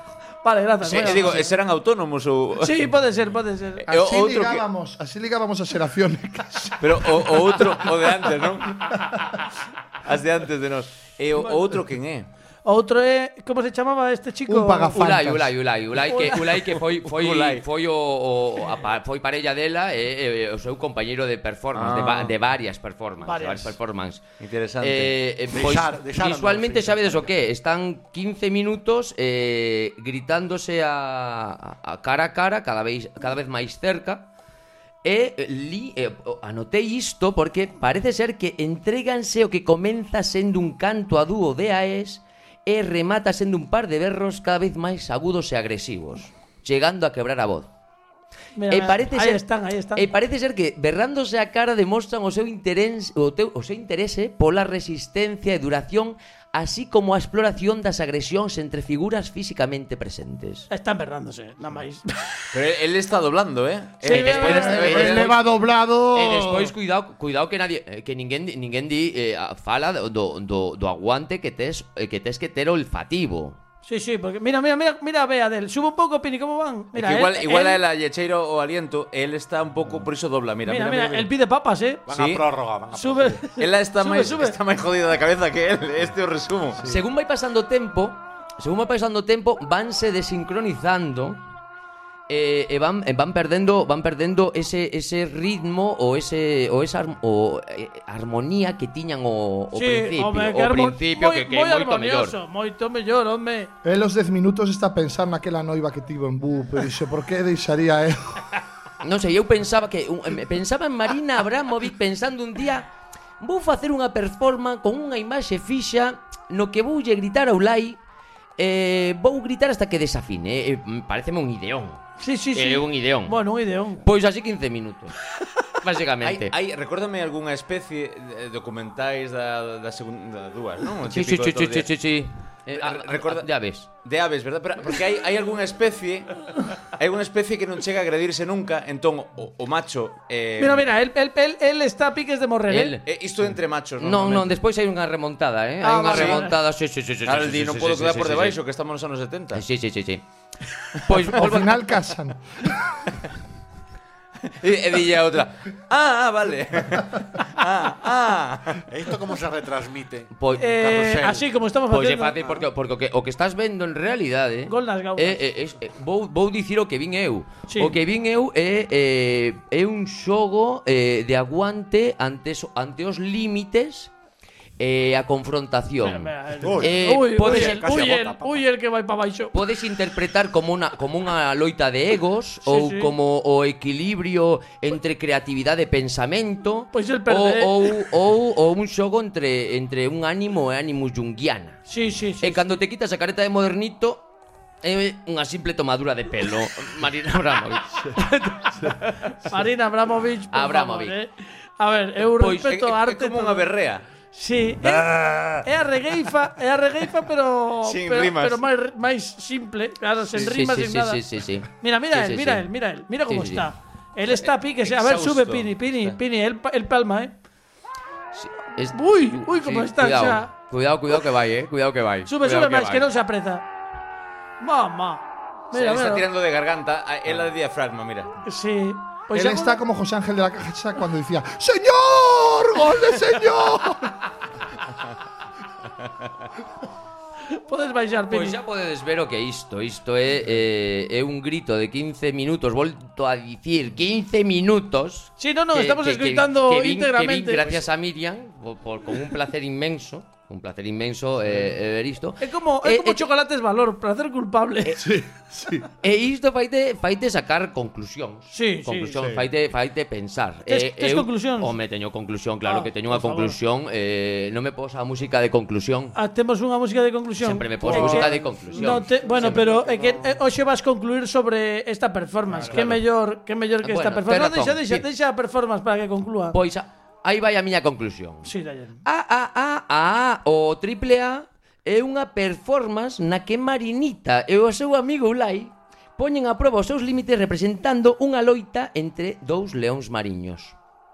vale, gracias. Sí, bueno. eh, digo, eh, serán autónomos ou Sí, pode ser, pode Eh. ser. E o Así outro que, ligábamos, así ligábamos a Serafión. pero o, o outro o de antes, non? As de antes de nós. E o, o outro quen é? Outro é, como eh, se chamaba este chico? Un pagafa- Ulai, Fantas. Ulai, Ulai, Ulai que Ulai que foi foi Ulai. foi o, o a, pa- foi parella dela e, e o seu compañeiro de performance, Ah. de, va- de varias performances, Varias. varias, varias performances. Interesante. Eh, eh, De pois, Sar- de Sarandon, visualmente sí. sabedes o que? Están 15 minutos eh, gritándose a, a cara a cara cada vez cada vez máis cerca. E eh, li, eh, o- anotei isto porque parece ser que entréganse o que comeza sendo un canto a dúo de AES e remata sendo un par de berros cada vez máis agudos e agresivos, chegando a quebrar a voz. Mira, mira, E parece aí ser, están, aí están. E parece ser que berrándose a cara demostran o seu interés o, teu, o seu interese pola resistencia e duración así como a exploración das agresións entre figuras físicamente presentes. Están berrándose, nada máis. Pero él, él está doblando, ¿eh? Sí, Eh, despois- eh, eh, Él le va doblado. E despois cuidado, cuidado que nadie eh, que ninguén di- ninguén di eh, a- fala do, do, do- do aguante que tes eh, que tes que ter olfativo. Sí, sí, porque mira, mira, mira, mira a Bea del. Sube un pouco, Pini, como van? É Mira, eh, que igual, él- igual él- a la Yecheiro o Aliento, él está un pouco, por iso dobla, mira. Mira, Mira, mira, el pide papas, eh. Van Sí. a prórroga, van a Sube. Él está Sube, máis sube. está máis jodido da cabeza que él, este o resumo. Según vai pasando o tempo, según vai pasando o tempo, vanse desincronizando eh, e van e van perdendo, van perdendo ese ese ritmo ou ese ou esa arm- o eh, armonía que tiñan o, o principio, o armo- moi- principio que, que é moi moito mellor. harmonioso, Moito mellor, home. En los 10 minutos está a pensar naquela noiva que tivo en Bu, pero dixo, por que deixaría eu? Non sei, eu pensaba que un- em, pensaba en Marina Abramovic pensando un día vou facer unha performance con unha imaxe fixa no que voulle gritar ao Lai eh, vou gritar hasta que desafine, eh, eh, pareceme un ideón. Sí, sí, sí. É un ideón. Bueno, un ideón. Pois así 15 minutos. Hai, Básicamente. hai, recórdame algunha especie de documentais da, da segunda da dúas, non? O Sí, sí, típico sí, de todo o sí, sí, día. sí, sí. Eh, a- Re- recorda- a- Ya ves. De aves, verdad? Pero, porque hai, hai algunha especie hai unha especie que non chega a agredirse nunca entón o, o macho eh, Mira, mira, él, él, él, él está a piques de morrer, Em, Él. eh. eh, isto entre machos Non, non, normalmente. despois hai unha remontada, eh? Ah, Hai unha vale. remontada, sí, sí, sí, sí. Claro, sí, di, sí, non sí, podo sí, quedar sí, por sí, debaixo sí. que estamos nos anos 70 Sí, sí, sí, sí. Pois Ao volvo- final casan. E, eh, e dille a outra Ah, ah, vale Ah, prórroga. ¿Esto cómo se retransmite? Pois Eh, Carrusel. así como estamos Ah, Pois é facendo. Pues fácil porque, porque o que, o que estás vendo en realidade eh, Gol nas gaunas. É, é, é, vou, vou dicir o que vin eu Sí. O que vin eu é, é, é un xogo é, de aguante ante, so- ante os límites e a confrontación Mira, mira, Uy. Eh, Uy, uy, podes, el, casi uy, a el, bota, papá. uy, el que vai para baixo. podes interpretar como unha como unha loita de Sí, egos ou sí. como o equilibrio entre creatividade e pensamento Pois el perde. ou, ou, ou, ou un xogo entre entre un ánimo e ánimo junguiana. Sí, sí, sí. E cando te quitas a careta de modernito É unha simple tomadura de pelo Marina Abramovic Marina Abramovic, por Abramovic. favor, eh. A ver, eu Pues, respeto Pois é, a arte é como unha todo. berrea Sí, eh, é, Ah. é a regueifa, é a regueifa pero Sin pero, rimas. pero máis máis simple, claro, sen Sí, rimas, sí, sen sí, nada. sí, sí, sí. Mira, mira Sí, él, sí, mira sí. él, mira él, mira Sí, cómo sí, está. Él está a pique, a ver, Exhausto. sube Pini, Pini, Está. Pini, el, el palma, eh. Es- Uy, uy, como está cuidado, xa. Cuidado, cuidado que vai, eh Cuidado que vai Sube, sube cuidado máis, que vai. non se apreza. Mamá. Mira, Se está mira. tirando de garganta a- Ela de diafragma, mira Sí. Pois Él xa- está como José Ángel de la Casa cuando decía, ¡Señor! ¡Gol de señor! podes baixar, Pini. Pois xa podedes Pues ver o que é isto Isto é, eh, é un grito de 15 minutos Volto a dicir 15 minutos Sí, no, no, estamos escoitando que vin- Que íntegramente. pues. vin gracias a Miriam por, por- con un placer inmenso Un placer inmenso eh, eh, ver isto É como, é E- como e- chocolates valor, placer culpable. Sí, sí. E isto faite faite sacar conclusións. Sí, sí, conclusións, sí. faite faite pensar. Eh, Tes- tes conclusións? Home, teño conclusión, claro Ah, que teño por unha conclusión, eh non me posa a música de conclusión. Ah, temos unha música de conclusión. Sempre me pos É música que- de conclusión. No te, bueno, pero é que eh, hoxe vas concluir sobre esta performance. que mellor, que mellor que esta Bueno, performance. ten razón, deixa, deixa, deixa sí. a performance para que conclúa. Pois a- aí vai a miña conclusión. Sí, Dayan. A a a a o triple A é unha performance na que Marinita e o seu amigo Ulai poñen a proba os seus límites representando unha loita entre dous leóns mariños.